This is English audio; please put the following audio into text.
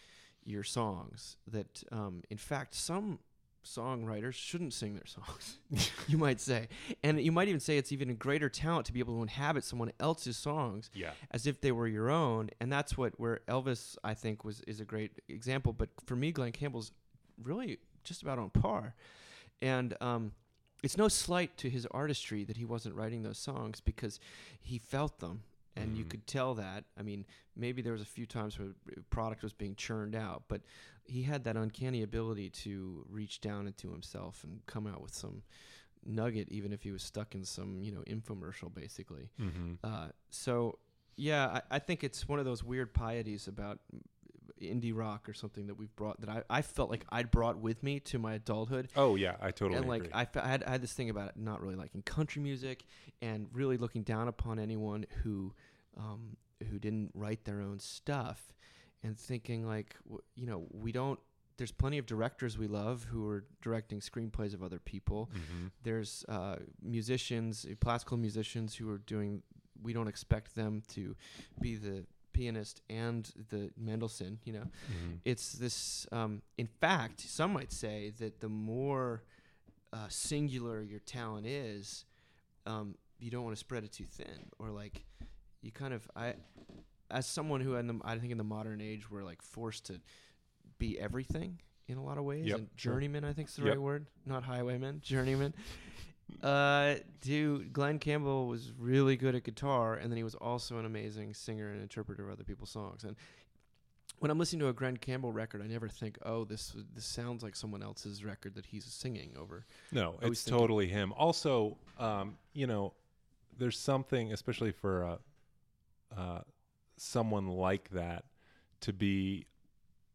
your songs. That, um, in fact, some songwriters shouldn't sing their songs, you might say. And you might even say it's even a greater talent to be able to inhabit someone else's songs Yeah. as if they were your own. And that's what where Elvis, I think, was is a great example. But for me, Glen Campbell's really just about on par. And um, it's no slight to his artistry that he wasn't writing those songs because he felt them. And you Mhm. could tell that. I mean, maybe there was a few times where product was being churned out, but he had that uncanny ability to reach down into himself and come out with some nugget, even if he was stuck in some, you know, infomercial, basically. Mm-hmm. Uh, so yeah, I, I think it's one of those weird pieties about indie rock or something that we've brought that I, I felt like I'd brought with me to my adulthood. Oh yeah, I totally and like agree. I, I had, I had this thing about not really liking country music and really looking down upon anyone who um, who didn't write their own stuff and thinking like you know we don't there's plenty of directors we love who are directing screenplays of other people Mhm. there's uh, musicians, uh, classical musicians who are doing. We don't expect them to be the pianist and the Mendelssohn. You know, Mhm. it's this. Um, in fact, some might say that the more uh, singular your talent is, um, you don't want to spread it too thin, or like you kind of. I, as someone who in the, I think in the modern age we're like forced to be everything in a lot of ways. Yep, And journeyman, I think, is the Yep. right word, not highwayman. Journeyman. uh, dude, Glen Campbell was really good at guitar, and then he was also an amazing singer and interpreter of other people's songs. And when I'm listening to a Glen Campbell record, I never think, "Oh, this this sounds like someone else's record that he's singing over." No, it's thinking- totally him. Also, um, you know, there's something, especially for uh, uh, someone like that, to be